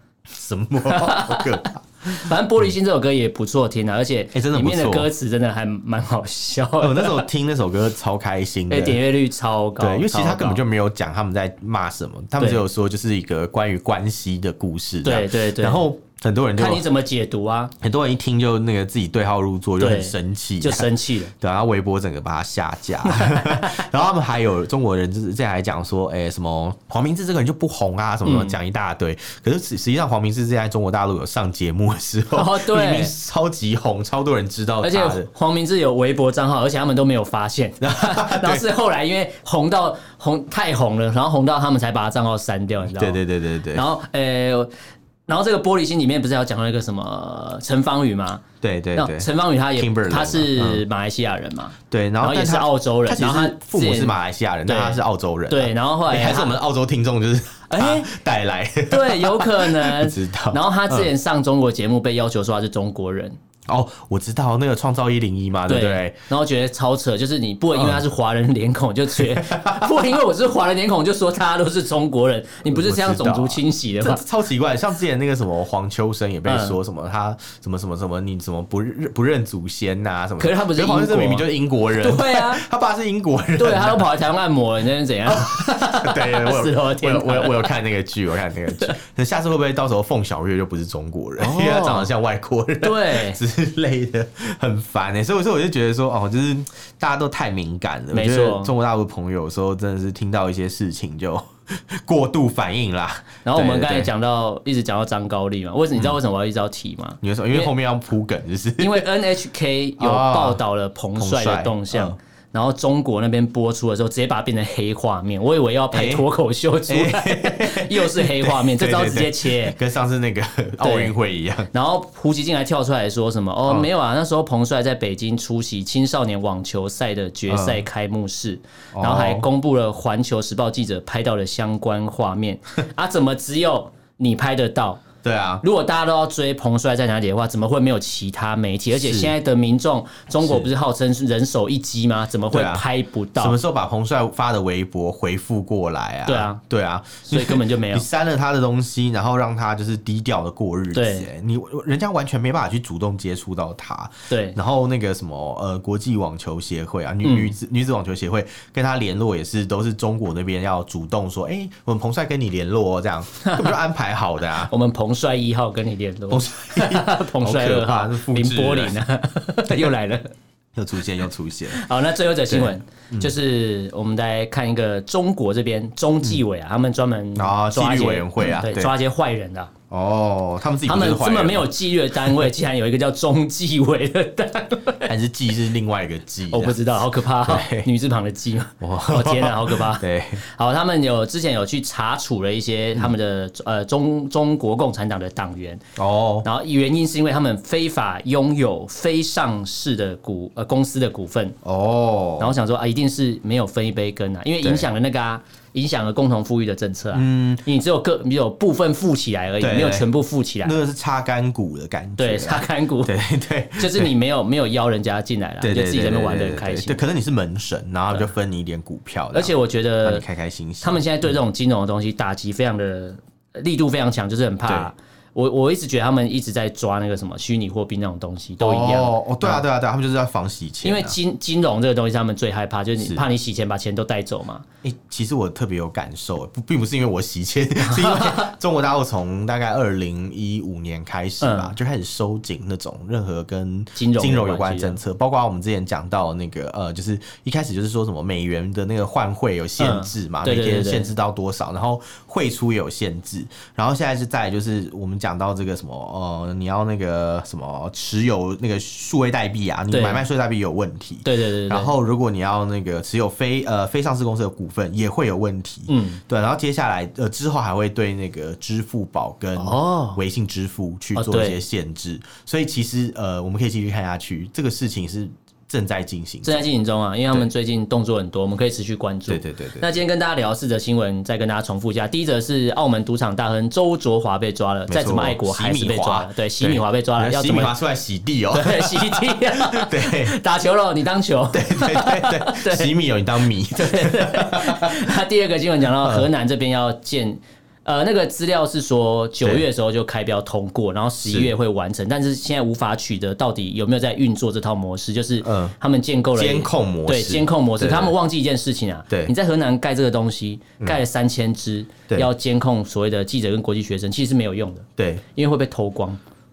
什么， 好可怕。反正《玻璃心》这首歌也不错听啊，而且哎真的里面的不错哦歌词真的还蛮好笑的。哎我那时候听那首歌超开心的哎，，点阅率超高。对，因为其实他根本超就没有讲他们在骂什么，他们只有说就是一个关于关系的故事这样，对对对然后很多人高就看你怎么解读啊，很多人一听就那个自己对号入座，就对很生气，就生气了。对，然后微博整个把它下 架，然后他们还有中国人就是这还讲说，哎、什么黄明志这个人就不红啊，什么什嗯么讲一大堆。可是实实际上黄明志在中国大陆有上节目的时候， 哦对明明超级红，超多人知道他而且哦的。黄明志有微博账号，而且他们都没有 发现，然后是后来因为红到红太红了，然后红到他们才把他账号删掉，你知道吗？对对对对对然后呃，然后这个玻璃心里面不是要讲到那个什么陈芳宇吗？对对那对陈芳宇他也 Kimberly 嗯他是马来西亚人嘛，对，然然后后也但是他澳洲人他，其然后实他父母之是前马来西亚人，但对他是澳洲人啊、对，然后后哎、来还是我他们澳洲听众就是把哎他带来， 对有可能不知道然后他之嗯前上中国节目被要求说他是中国人，哦，我知道那个创造一零一嘛，对不对？然后觉得超扯，就是你不能因为他是华人脸孔就觉得，嗯 不能因为我是华人脸孔就说他都是中国人，你不是这样种族清洗的这吗？超奇怪，像之前那个什么黄秋生也被说什嗯么他什么什么什么，你怎么不认不认祖先呐、什么的？可是他不是黄秋生英国啊明明就是英国人， 对啊，他爸是英国人，对，他都跑来台湾按摩了，你那是怎样？ 对，我有是哦我天有哪我有我有看那个剧，我看那个 剧，那下次会不会到时候凤小岳就不是中国人，哦因为他长得像外国人？对， 之类的很烦哎、所以所以我就觉得说，哦，就是大家都太敏感了。没我错觉得中国大陆朋友有时候真的是听到一些事情就 过度反应啦。然后我们刚才对，讲到一直讲到张高丽嘛，为什你知道为什么我要一直要提吗？对对你就说因为后面要铺梗，就是因为 NHK 有报道了彭帅的动向。啊彭帅嗯然后中国那边播出的时候，直接把它变成黑画面。我以为要拍脱口秀出来， 又是黑画面，这哎对招对直接对切。跟上次那个奥运会一样。然后胡锡进还跳出来说什么？嗯哦，没有啊，那时候彭帅在北京出席青少年网球赛的决赛开幕式，哦然后还公布了《环球时报》记者拍到的相关画面。啊，怎么只有你拍得到？对啊，如果大家都要追彭帅在哪里的话，怎么会没有其他媒体？而且现在的民众，中国不是号称是人手一机吗？怎么会对啊拍不什到么？时候把彭帅发的微博回复过来啊？对啊，对啊，所以根本就没 有你。删了他的东西，然后让他就是低调的过日子、对欸，你人家完全没办法去主动接触到他。对，嗯然后那个什么呃，国际网球协会啊，女、女子女子网球协会跟他联络也是都是中国那边要主动说，哎、我们彭帅跟你联络、哦，这 样根本就安排好的啊。我们彭帅一号跟你联络彭，帅 彭帅好可二怕号是，复林制柏人 林啊， 又来了。又出现又出现，好，那最后者新闻、嗯就是我们来看一个中国这边中纪委啊，他们专门嗯啊抓一纪些嗯律委员会啊对，对抓一些坏人的啊、哦，他们自己他不是们坏这么人没有纪律的 单位，竟然有一个叫中纪委的单位，啊还是纪是另外一个纪，我不知道，好可怕、哦，女字旁的纪 嘛，哦天哪，好可怕。对，嗯好，他们有之前有去查处了一些他们的、呃中中国共产党的党员， 哦，然后原因是因为他们非法拥有非上市的股呃公司的股份，哦，然后想说啊，一定是没有分一杯羹啊，因为影响了那个啊，影响了共同富裕的政策啊。嗯，你只有个你有部分富起来而已，对没有全部富起来那。个是擦干股的感觉，啊对，擦干股对对。就是你没有没有邀人家进来了，对你就对，自己在对那边对玩的对很开对心啊对，。可能你是门神，然后他们就分你一点股票，而且我觉这样让得你开开心心。他们现在对这种金融的东西打击非常的力度非常强，就是很怕我我一直觉得他们一直在抓那个什么虚拟货币那种东西，都一样。嗯哦，哦对啊，对啊，对啊，他们就是要防洗钱啊。因为金金融这个东西，他们最害怕就是你是怕你洗钱把钱都带走嘛。欸，其实我特别有感受，不，并不是因为我洗钱， 是 因为中国大陆从大概二零一五年开始吧，就开始收紧那种任何跟嗯金融有金融有关关系的的政策，包括我们之前讲到那个呃，就是一开始就是说什么美元的那个换汇有限制嘛，嗯对对每对天对限制到多少，然后汇出也有限制，然后现在是在就是我们讲到这个什么呃，你要那个什么持有那个数位代币啊，你对买卖数位代币有问题，对对对对然对，后，如果你要那个持有非呃非上市公司的股份，也会有问题。嗯，对。然后接下来呃之后还会对那个支付宝跟哦微信支付去哦做一对些限制。所以其实呃我们可以继续看下去，这个事情是正在进行。正在进行中啊，因为他们最近动作很多，我们可以持续关注。对对对对。那今天跟大家聊四则新闻，再跟大家重复一下。第一则是澳门赌场大亨周卓华被抓了，错再怎么爱国还是被抓了。对，洗米华被抓了，呃要洗怎米么华出来洗地哦。 对洗地啊？ 对打球了，你当球。对对对对，洗米有你当米。 那第二个新闻讲到嗯河南这边要建。呃，那个资料是说九月的时候就开标通过，然后十一月会完成，但是现在无法取得到底有没有在运作这套模式，就是嗯他们建构了监控模式对监控模式，对他们忘记一件事情啊，对嗯你在河南盖这个东西，盖了三千只，对嗯要监控所谓的记者跟国际学生，其实是没有用的，对，因为会被偷光。